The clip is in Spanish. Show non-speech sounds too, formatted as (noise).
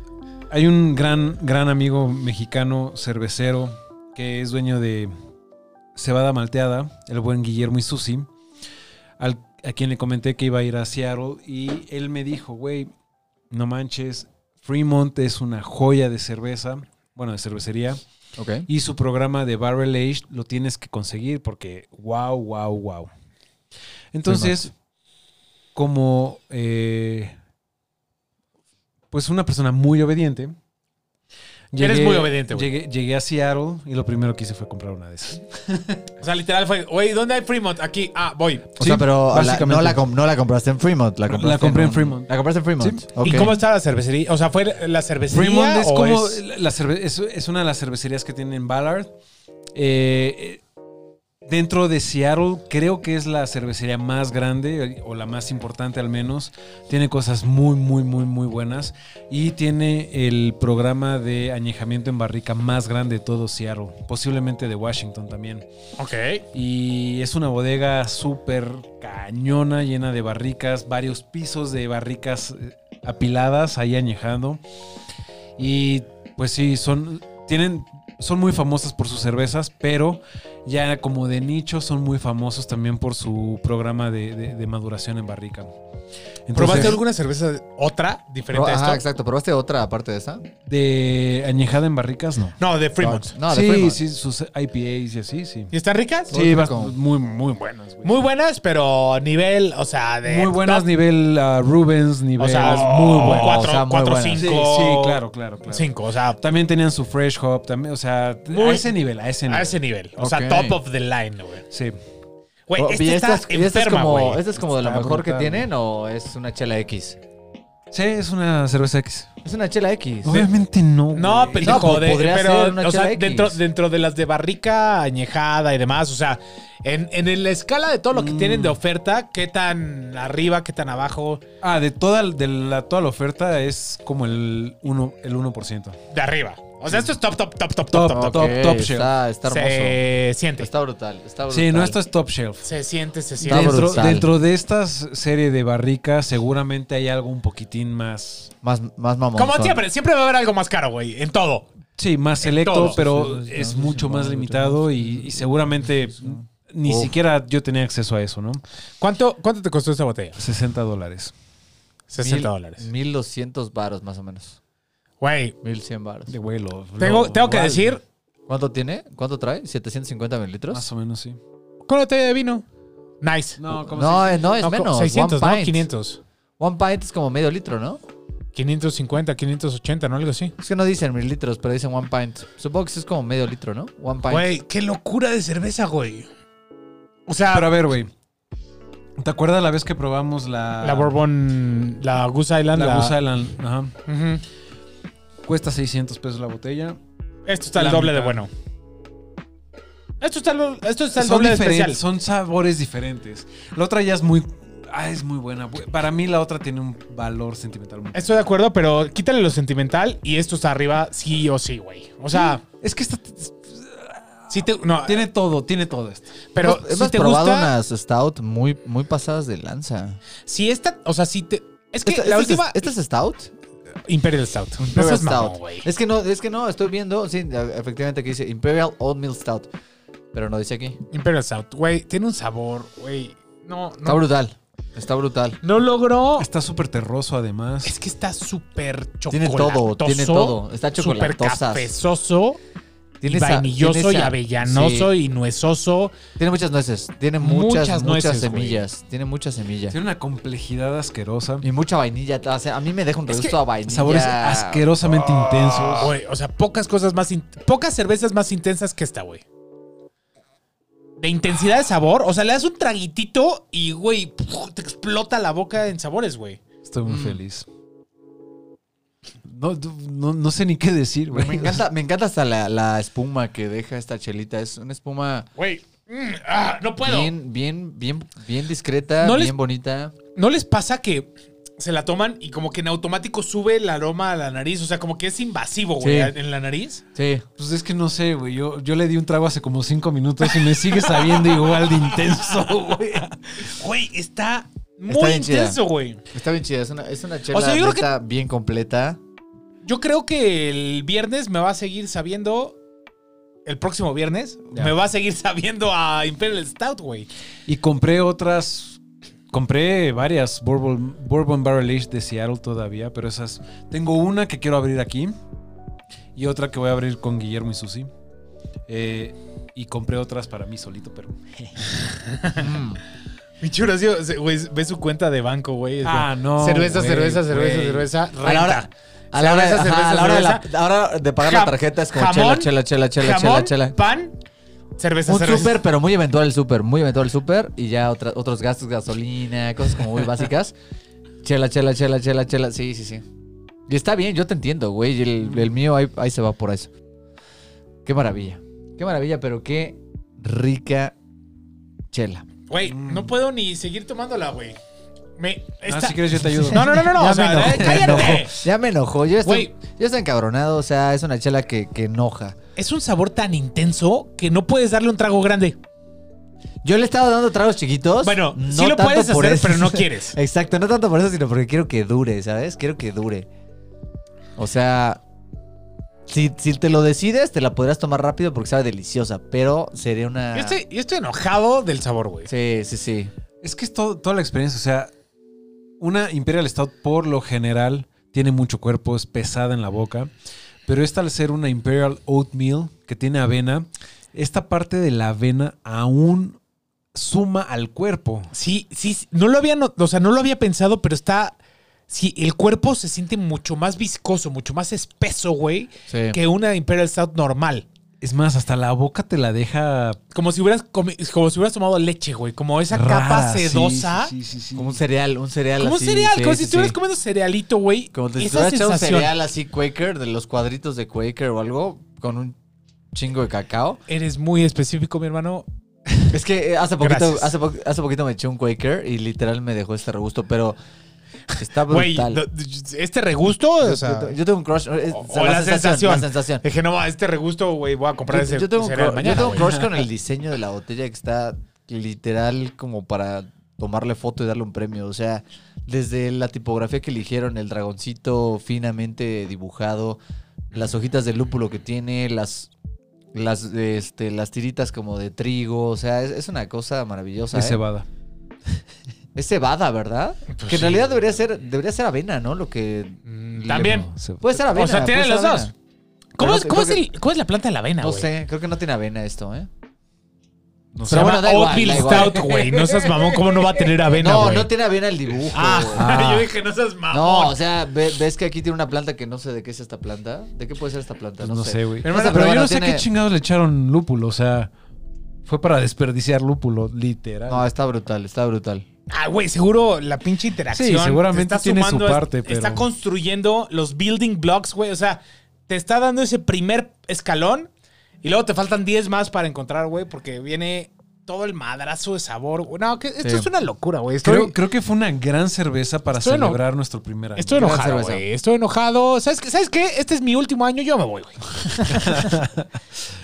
hay un gran, gran amigo mexicano, cervecero, que es dueño de Cebada Malteada, el buen Guillermo Isusi, al- a quien le comenté que iba a ir a Seattle y él me dijo, güey, no manches, Fremont es una joya de cerveza, bueno, de cervecería. Ok. Y su programa de Barrel Age lo tienes que conseguir porque wow, wow, wow. Entonces, como eh, pues una persona muy obediente. Eres muy obediente, güey. llegué, llegué a Seattle y lo primero que hice fue comprar una de esas. O sea, literal fue, oye, ¿dónde hay Fremont? Aquí, ah, voy. O sea, Sí, pero la- básicamente. no, la com- no la compraste en Fremont. La, compraste La compré en un- Fremont. La compraste en Fremont. Sí. Ok. ¿Y cómo está la cervecería? O sea, ¿fue la cervecería Fremont es o como es- la cerve- es, es una de las cervecerías que tienen Ballard. Eh, eh, dentro de Seattle creo que es la cervecería más grande eh, o la más importante al menos. Tiene cosas muy muy muy muy buenas y tiene el programa de añejamiento en barrica más grande de todo Seattle, posiblemente de Washington también. Ok. Y es una bodega súper cañona, llena de barricas, varios pisos de barricas eh, apiladas ahí añejando. Y pues sí, son, tienen, son muy famosas por sus cervezas, pero ya como de nicho son muy famosos también por su programa de, de- de maduración en barrica. Entonces, ¿Probaste alguna cerveza otra Pro- diferente a Ajá, esto? exacto. ¿Probaste otra aparte de esa? De añejada en barricas, no. No, de Fremont. No, de sí, Fremont. sí, sus IPAs y así, sí. ¿Y están ricas? Sí, rico. bast- muy, muy buenas. güey. Muy buenas, pero nivel, o sea, de. Muy buenas top. nivel ah, Rubens, nivel O sea, oh, muy buenas. buenas. O sea, 4, muy 4, buenas. Sí, 5. sí, claro, claro, claro. 5, o sea, También tenían su fresh hop, también, o sea, Muy- a ese nivel, a ese nivel. a ese nivel. O sea, Ok. top of the line, güey. Sí. Güey, Oh, esta ¿y está y esta es enferma, como, güey. ¿Esta es como de lo Está mejor que brutal. tienen o es una chela X? Sí, es una cerveza X. Es una chela X. Obviamente no. No, güey. pendejo, pero de- podría pero ser una o sea, chela X. dentro, dentro de las de barrica añejada y demás, o sea, en, en la escala de todo lo que tienen Mm. de oferta, qué tan arriba, qué tan abajo, Ah, de toda, de la, toda la oferta es como el 1%. El 1%. de arriba. O sea, esto es top, top, top, top, top, top. Top, top. top, top Está, está hermoso. Se siente. Está brutal. Está brutal. Sí, no, esto es top shelf. Se siente, se Está siente. Dentro, brutal. dentro de estas serie de barricas, seguramente hay algo un poquitín más. Más, más mamón. Como siempre, siempre va a haber algo más caro, güey, en todo. Sí, más selecto, todo. pero es mucho más limitado y, y seguramente ni Uf. siquiera yo tenía acceso a eso, ¿no? ¿Cuánto, cuánto te costó esta botella? 60 dólares. 60 Mil- dólares. 1200 varos más o menos. Güey, 1100 varos. De güey, lo- tengo, lo- tengo que igual, decir, ¿Cuánto tiene? ¿Cuánto trae? ¿750 mililitros? Más o menos, sí. ¿cuál botella de vino? Nice. No, ¿cómo no, eh, no, es No, co- menos. 600, one no, pint. 500. One pint es como medio litro, ¿no? 550, 580, ¿no? Algo así. Es que no dicen mililitros, pero dicen one pint. Supongo que sí es como medio litro, ¿no? One pint. Güey, qué locura de cerveza, güey. O sea, Pero a ver, güey. ¿Te acuerdas la vez que probamos la. la Bourbon, la Goose Island. ah. La la- Goose Island. Ajá. Ujú. Cuesta 600 pesos la botella. Esto está el La doble de mitad. bueno. Esto está, el- esto está el son doble de diferentes, especial. son sabores diferentes. La otra ya es muy. Ah, es muy buena. Para mí la otra tiene un valor sentimental. muy- Estoy de acuerdo, pero quítale lo sentimental y esto está arriba sí o sí, güey. O sea, Es que esta t- sí te... No, tiene todo, tiene todo esto. pero Hemos- si hemos te probado gusta... unas stout muy, muy pasadas de lanza. Si esta... O sea, si te... Es que ¿Esta, la esta es- última... esta es stout? Imperial Stout. No Imperial seas Stout. mamón, güey. es que no, es que no, estoy viendo, sí, efectivamente aquí dice Imperial Oatmeal Stout, pero no dice aquí. Imperial Stout, güey. Tiene un sabor, güey. No, Está no. brutal, está brutal. No logró... (laughs) Está súper terroso además. Es que está súper chocolatoso. Tiene todo, tiene todo. Está Súper chocolatosas. cafezoso. Tiene y esa- vainilloso tiene y esa- avellanoso sí. y nuezoso. Tiene muchas nueces, tiene muchas, Muchas muchas, nueces, semillas, tiene muchas semillas. Tiene una complejidad asquerosa. Y mucha vainilla, o sea, a mí me deja un Es que regusto a vainilla. Sabores asquerosamente intensos. Güey, o sea, pocas cosas más... in- Pocas cervezas más intensas que esta, güey. De intensidad de sabor. O sea, le das un traguitito y, güey, puf, te explota la boca en sabores, güey. Estoy muy Mm. feliz. No, no, no sé ni qué decir, güey. Me encanta, me encanta hasta la, la espuma que deja esta chelita, es una espuma Güey. mm, ah, no puedo. bien, bien, bien, bien discreta, No les- bien bonita. ¿No les pasa que se la toman y como que en automático sube el aroma a la nariz? O sea, como que es invasivo, güey, Sí. en la nariz. Sí. (laughs) Pues es que no sé, güey. Yo, yo le di un trago hace como cinco minutos y me sigue sabiendo igual de intenso, (laughs) güey. Güey, está muy Está bien chida. intenso, güey. Está bien chida, es una, es una chela O sea, yo creo que- neta, bien completa. Yo creo que el viernes me va a seguir sabiendo. El próximo viernes Ya. me va a seguir (laughs) sabiendo a Imperial Stout, güey. Y compré otras. Compré varias Bourbon, Bourbon Barrel Age de Seattle todavía, pero esas. Tengo una que quiero abrir aquí y otra que voy a abrir con Guillermo y Susi. Eh, y compré otras para mí solito, pero. Mm. Pinche Horacio, se- güey, ve su cuenta de banco, güey. es Ah, como, no, Cerveza, güey, cerveza, cerveza, güey. cerveza. A la hora, renta. a la hora, Cerveza, ajá, cerveza, a la hora de la- cerveza. a la hora de pagar Jam- la tarjeta es como chela, jamón, chela, chela, chela, chela, Jamón, chela. pan, cerveza, Un cerveza. súper, pero muy eventual el súper, muy eventual el súper y ya otra- otros gastos, gasolina, cosas como muy (laughs) básicas. Chela, chela, chela, chela, chela, sí, sí, sí. Y está bien, yo te entiendo, güey, y el, el mío ahí, ahí se va por eso. Qué maravilla, qué maravilla, pero qué rica chela. Güey, Mm. no puedo ni seguir tomándola, güey. Me. Ah, está- si quieres, yo te ayudo. (laughs) No, no, no, no, no. Ya o sea, me enojó, eh, me cállate. enojó, ya me enojó, yo estoy, Güey. yo estoy encabronado, o sea, es una chela que, que enoja. Es un sabor tan intenso que no puedes darle un trago grande. Yo le he estado dando tragos chiquitos. Bueno, sí Pues, lo tanto puedes por hacer, eso. (laughs) pero no quieres. Exacto, no tanto por eso, sino porque quiero que dure, ¿sabes? Quiero que dure. O sea, si, si te lo decides, te la podrás tomar rápido porque sabe deliciosa, pero sería una... Yo estoy, yo estoy enojado del sabor, güey. Ah. Sí, sí, sí. Es que es todo- toda la experiencia, o sea, una Imperial Stout por lo general tiene mucho cuerpo, es pesada en la boca, pero esta al ser una Imperial Oatmeal que tiene avena, esta parte de la avena aún suma al cuerpo. Sí, sí, sí, no lo había, no- o sea, no lo había pensado, pero está. Sí, el cuerpo se siente mucho más viscoso, mucho más espeso, güey, sí. que una Imperial Stout normal. Es más, hasta la boca te la deja Como si hubieras, comi- como si hubieras tomado leche, güey. Como esa rara, capa sí, sedosa. sí, sí, sí, sí. Como un cereal, un cereal Como un así. cereal, sí, como sí, si estuvieras sí. comiendo cerealito, güey. Como si Esa estuvieras echando un sensación. cereal así Quaker, de los cuadritos de Quaker o algo, con un chingo de cacao. Eres muy específico, mi hermano. Es que eh, hace poquito, Gracias. hace, po- hace poquito me eché un Quaker y literal me dejó este regusto, pero está Güey, brutal. lo- este regusto, yo, o sea, yo- yo tengo un crush. es- o- o sea, o la sensación. La sensación. dije, no, este regusto, güey, voy a comprar Yo, ese yo tengo, un cereal cru- mañana, yo tengo un güey. crush con el diseño de la botella que está literal como para tomarle foto y darle un premio. O sea, desde la tipografía que eligieron, el dragoncito finamente dibujado, las hojitas de lúpulo que tiene, las las este las tiritas como de trigo, o sea, es, es una cosa maravillosa. de ¿eh? cebada. Es cebada, ¿verdad? Pues que en realidad debería ser debería ser avena, ¿no? Lo que Mm, También. No, cebada. puede ser avena. O sea, tiene puede ser los avena. dos. ¿Cómo, Pero es, no- cómo creo es el- cómo es la planta de la avena, No güey? sé, creo que no tiene avena esto, ¿eh? No Se Pero llama bueno, da igual, Oatmeal da igual. Stout, güey. No seas mamón, ¿cómo no va a tener avena, No, güey? no tiene avena el dibujo. Ah, (laughs) Ah. yo dije, no seas ah, No, mamón. o sea, ve- ves que aquí tiene una planta que no sé de qué es esta planta. ¿De qué puede ser esta planta? Pues no sé, güey. Hermano, pero pero yo bueno, no sé tiene- qué chingados le echaron lúpulo, o sea, fue para desperdiciar lúpulo, literal. No, está brutal, está brutal. Ah, güey, seguro la pinche interacción. Sí, seguramente te está tiene su sumando, es- parte, pero- Está construyendo los building blocks, güey. O sea, te está dando ese primer escalón y luego te faltan 10 más para encontrar, güey, porque viene todo el madrazo de sabor. güey. No, que esto Sí. es una locura, güey. Estoy, creo, creo que fue una gran cerveza para Estoy eno- celebrar nuestro primer año. estoy gran enojado, cerveza. güey. Estoy enojado. ¿Sabes qué? ¿Sabes qué? Este es mi último año, yo me voy, güey.